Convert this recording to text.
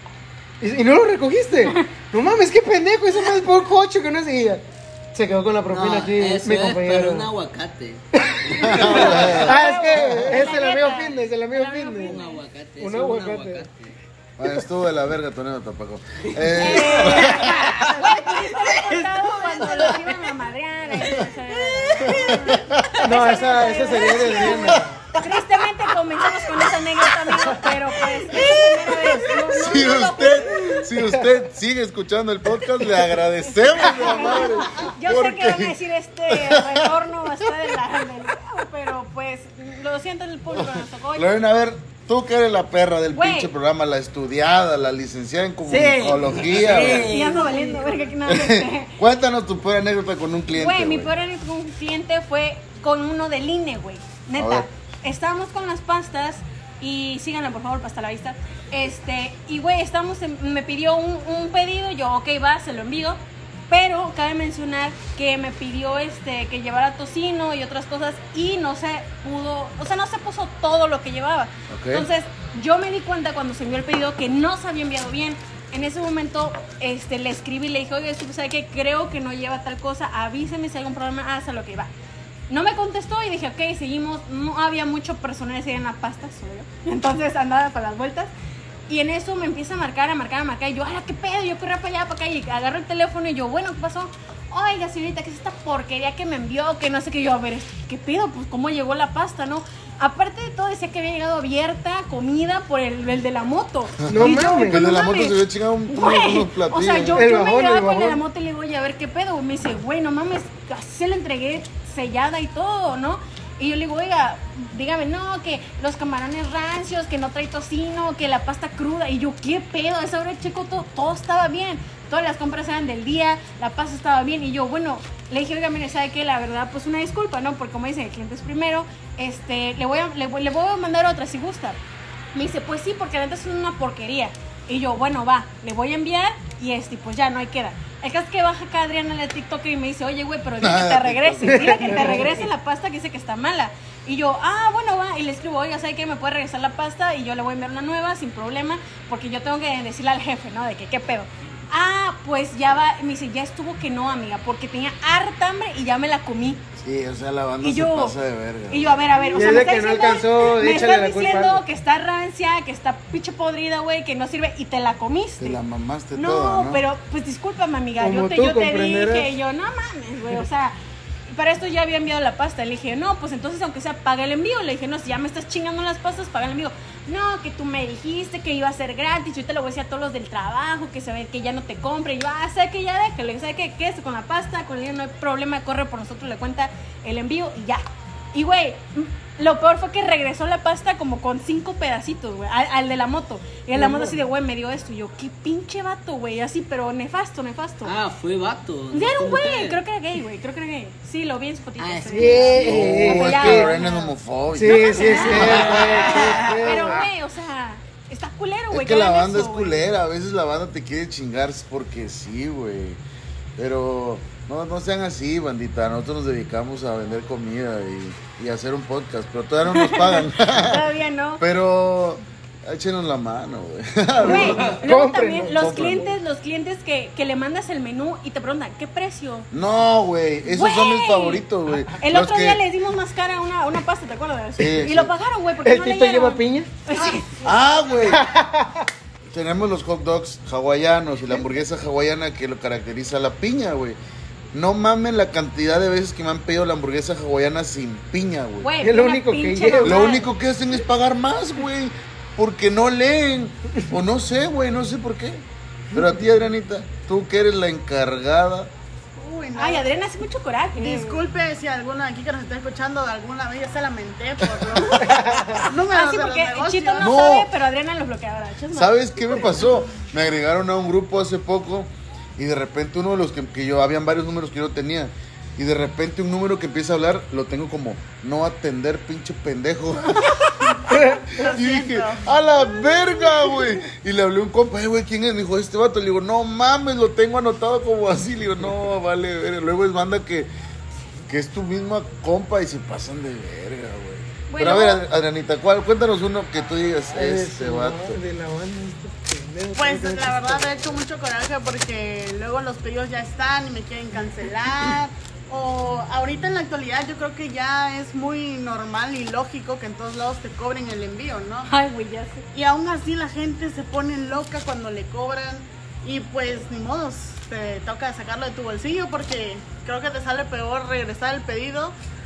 Y, y no lo recogiste. no mames, qué pendejo, ese más por coche que no es. Y ya, se quedó con la propina aquí mi compañero. Pero un aguacate. ah, es que es La el amigo neta. Fitness, el amigo El amigo Fitness. Un aguacate. Un Un aguacate. aguacate. Ah, estuvo de la verga tu anécdota, Paco. Eh, Contado cuando los iban a madrear. ahí, o sea, No, esa, esa sería de Elena. Tristemente comenzamos con esa anécdota, amigo, pero pues es la primera vez. No, no, si no lo usted, si usted sigue escuchando el podcast, le agradecemos, la madre. Yo sé que porque- van a decir este retorno está de la del huevo, pero pues lo siento el público nos tocó. Lorena, a ver, tú que eres la perra del Güey. pinche programa, la estudiada, la licenciada en comunicología. güey. Y ya ando valiendo, verga, que nada. este. Cuéntanos tu peor anécdota con un cliente. Güey, mi güey. peor anécdota con un cliente fue con uno del INE, güey. A Neta, ver. estábamos con las pastas y síganla por favor, pasta a la vista. Este, y güey, estábamos, en- me pidió un, un pedido, yo, ok, va, se lo envío. Pero cabe mencionar que me pidió este que llevara tocino y otras cosas y no se pudo, o sea, no se puso todo lo que llevaba. Ok. Entonces, yo me di cuenta cuando se envió el pedido que no se había enviado bien. En ese momento este, le escribí y le dije, oye, ¿sabe qué? Creo que no lleva tal cosa, avíseme si hay algún problema, haz a lo que va. No me contestó y dije, ok, seguimos. No había mucho personal ese día en la pasta, solo yo. Entonces andaba para las vueltas. Y en eso me empieza a marcar, a marcar, a marcar. Y yo, ¡ala, qué pedo! Yo corría para allá, para acá. Y agarro el teléfono y yo, bueno, ¿qué pasó? Oiga, señorita, ¿qué es esta porquería que me envió? Que no sé qué. Yo, a ver, ¿qué pedo? Pues, ¿cómo llegó la pasta, no? Aparte de todo, decía que había llegado abierta, comida por el, el de la moto. No Y yo, "Pues, mames. El de la no moto mames. se había chingado un- Güey, unos platillos. O sea, yo, El yo me bajón, el quedaba con la bajón. moto y le digo, oye, a ver qué pedo. Me dice, güey, no mames, así se la entregué sellada y todo, ¿no? Y yo le digo, oiga, dígame, no, que los camarones rancios, que no trae tocino, que la pasta cruda. Y yo, ¿qué pedo? A esa hora checo todo, todo estaba bien. Todas las compras eran del día, la pasta estaba bien. Y yo, bueno, le dije, oiga, mire, ¿sabe qué? La verdad, pues una disculpa, ¿no? Porque como dicen, el cliente es primero. Este, le voy a, le, voy- le voy a mandar otra si gusta. Me dice, pues sí, porque la neta es una porquería. Y yo, bueno, va, le voy a enviar y este, pues ya, no hay queda. El caso es que baja acá Adriana la TikTok y me dice, oye, güey, pero dile que te regrese, dile que te regrese la pasta que dice que está mala. Y yo, ah, bueno, va, y le escribo, oiga, ¿sabe qué? Me puede regresar la pasta y yo le voy a enviar una nueva sin problema, porque yo tengo que decirle al jefe, ¿no? De que, ¿qué pedo? Ah, pues ya va, me dice, ya estuvo que no, amiga, porque tenía harta hambre y ya me la comí. Sí, o sea, la banda Y yo, se pasa de verga. y yo, a ver, a ver, o Y sea, es me de estás que no diciendo, alcanzó, me échale estás la culpa a diciendo alguien. que está rancia, que está pinche podrida, güey, que no sirve y te la comiste. Te la mamaste no, toda, ¿no? pero pues discúlpame, amiga, yo Como te, tú yo te comprenderás. dije, yo, no mames, güey, o sea, y para esto ya había enviado la pasta. Le dije, no, pues entonces aunque sea, paga el envío. Le dije, no, si ya me estás chingando las pastas, paga el envío. No, que tú me dijiste que iba a ser gratis, yo te lo voy a decir a todos los del trabajo, que se ve que ya no te compre. Y yo, ah, sé que ya déjale, sé que quédese con la pasta, con el dinero no hay problema, corre por nosotros, le cuenta el envío y ya. Y güey, lo peor fue que regresó la pasta como con cinco pedacitos, güey, al, al de la moto. Y el de la moto así de, güey, me dio esto. Y yo, qué pinche vato, güey, así, pero nefasto, nefasto. Ah, fue vato. Ya era un güey, Ustedes. creo que era gay, güey, creo que era gay. Sí, lo vi en su fotito. Ah, se sí. veía. No, Pues es ya. que Lorena es homofóbica. Sí, sí, sí, sí, güey, qué Pero, pedo. güey, o sea, está culero, Ah, güey. Es que hagan la banda es eso, güey. culera, a veces la banda te quiere chingar porque sí, güey. Pero no, no sean así, bandita. Nosotros nos dedicamos a vender comida y, y hacer un podcast, pero todavía no nos pagan. Todavía no. pero Échenos la mano, güey. Güey, luego Cómprenlo, también los cómprenlo. clientes, los clientes que, que le mandas el menú y te preguntan, ¿qué precio? No, güey. Esos son mis Güey. favoritos, güey. El Los otro que- día le dimos más cara a una, a una pasta, ¿te acuerdas? Sí, y sí. lo pagaron, güey, porque ¿El no Tito lleva leyeron. piña? Sí. Ah, güey. Tenemos los hot dogs hawaianos y la hamburguesa hawaiana que lo caracteriza la piña, güey. No mamen la cantidad de veces que me han pedido la hamburguesa hawaiana sin piña, güey. Güey, Es lo una único que pinche lleva. mamada. Lo único que hacen es pagar más, güey. Porque no leen. O no sé, güey, no sé por qué. Pero a ti, Adrianita, tú que eres la encargada. Uy, no. Ay, Adriana, hace mucho coraje. Disculpe si alguna aquí que nos está escuchando alguna vez ya se lamenté por los números Ah, sí, de los porque negocios. Chito no, No. sabe, pero Adriana los bloqueaba. chas madre. ¿Sabes qué me pasó? Me agregaron a un grupo hace poco y de repente uno de los que, que yo, habían varios números que yo tenía. Y de repente un número que empieza a hablar lo tengo como no atender, pinche pendejo. y dije, a la verga, güey. Y le hablé a un compa, "Ey, güey, ¿quién es? Me dijo, este vato. Le digo, no mames, lo tengo anotado como así. Le digo, no, vale, verga. Luego es banda que, que es tu misma compa y se pasan de verga, güey. Pero a Bueno. ver, Adrianita, ¿cuál? cuéntanos uno que tú digas, este Ay, vato. De la banda, este pendejo. Pues la verdad me ha hecho mucho coraje porque luego los pedidos ya están y me quieren cancelar. O ahorita en la actualidad yo creo que ya es muy normal y lógico que en todos lados te cobren el envío, ¿no? Ay, güey, ya sé. Y aún así la gente se pone loca cuando le cobran y pues ni modos, te toca sacarlo de tu bolsillo porque creo que te sale peor regresar el pedido